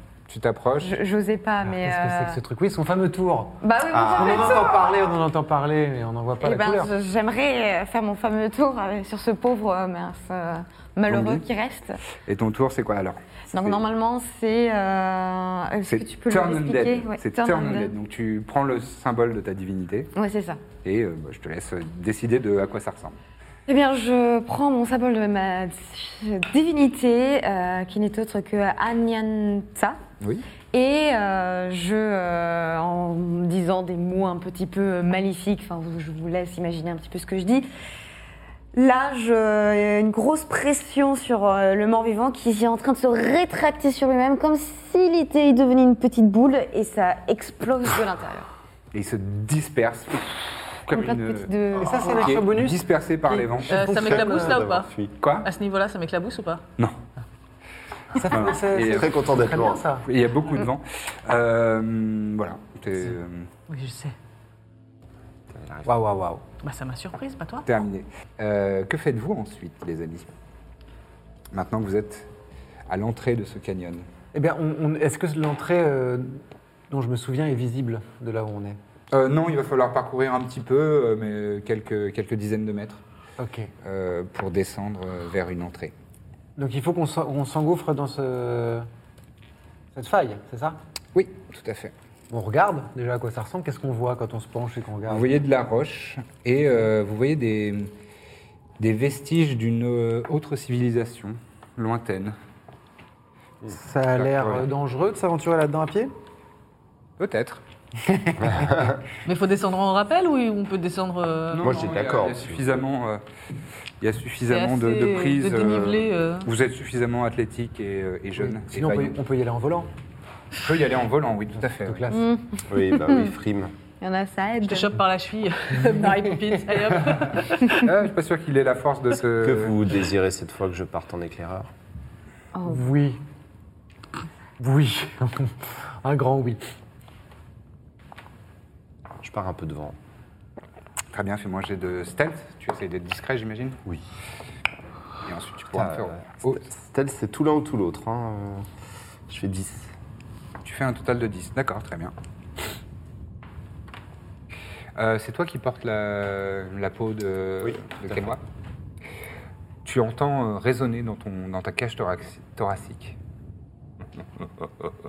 Tu t'approches. Je- J'osais pas, mais... Ah, Qu'est-ce que c'est que ce euh, truc Oui, son fameux tour Bah oui, vous Ah. On savez en entend parler, on en entend parler, mais on n'en voit pas Eh la ben, couleur. je- j'aimerais euh, faire mon fameux tour euh, sur ce pauvre euh, mince, euh, malheureux Zombie. qui reste. Et ton tour, c'est quoi alors Donc C'est- normalement, c'est... euh, Est-ce C'est que tu peux Turn le expliquer Undead. C'est Turn, Undead. Donc tu prends le symbole de ta divinité Ouais, c'est ça. et euh, bah, je te laisse euh, décider de à quoi ça ressemble. Eh bien, je prends mon symbole de ma divinité, euh, qui n'est autre que Anyanta, Oui. et euh, je, euh, en disant des mots un petit peu euh, maléfiques, enfin, vous- je vous laisse imaginer un petit peu ce que je dis. Là, je- il y a une grosse pression sur euh, le mort-vivant qui est en train de se rétracter sur lui-même, comme s'il était devenu une petite boule, et ça explose de l'intérieur. Et il se disperse comme Donc là, une. euh, de petites- euh, de- Et ça, c'est qui est l'action bonus Dispersé par les vents. Euh, ça m'éclabousse là ou pas Quoi À ce niveau-là, ça m'éclabousse ou pas Non. Ça Voilà. fait Euh, c'est- Et euh, c'est Très content d'être très bien, loin. ça. Il y a beaucoup de vent. Euh, voilà. T'es, euh, Oui, je sais. Waouh, waouh, waouh. Bah, ça m'a surprise, pas toi Terminé. Euh, que faites-vous ensuite, les amis Maintenant que vous êtes à l'entrée de ce canyon. Eh bien, on- on- est-ce que l'entrée euh, dont je me souviens est visible de là où on est Euh, non, il va falloir parcourir un petit peu, euh, mais quelques, quelques dizaines de mètres, Ok. euh, pour descendre euh, vers une entrée. Donc il faut qu'on s'en- on s'engouffre dans ce... cette faille, c'est ça Oui, tout à fait. On regarde déjà à quoi ça ressemble, qu'est-ce qu'on voit quand on se penche et qu'on regarde Vous voyez de la roche et euh, vous voyez des, des vestiges d'une euh, autre civilisation lointaine. Ah, Ça a l'air euh, dangereux de s'aventurer là-dedans à pied Peut-être. Mais faut descendre en rappel ou on peut descendre. euh, Moi, j'étais il y a- d'accord. Il y a suffisamment, euh, il y a c'est suffisamment assez de, de prises. De euh, dénivelé. euh. Vous êtes suffisamment athlétique et, euh, et jeune. et Sinon, on peut, vaillant. on peut y aller en volant. On peut y aller en volant, oui, tout à fait. De oui. classe. Oui, bah oui, frime. Il y en a, ça Je aide. te chope par la cheville, Mary Poppins, allez hop. Ah, je suis pas sûr qu'il ait la force de se. Que vous désirez cette fois que je parte en éclaireur Oui. Oui. Un grand oui. Je pars un peu devant. Très bien, fais-moi un jet de stealth. Tu essayes d'être discret, j'imagine Oui. euh, Et ensuite, tu pourras faire. Oh, Stealth, c'est tout l'un ou tout l'autre. hein. Euh, Je fais 10. tu fais un total de 10. D'accord, très bien. Euh, c'est toi qui portes la, la peau de, Oui, de tout à Kenwa. Tu entends euh, résonner dans, ton, dans ta cage thorax- thoracique.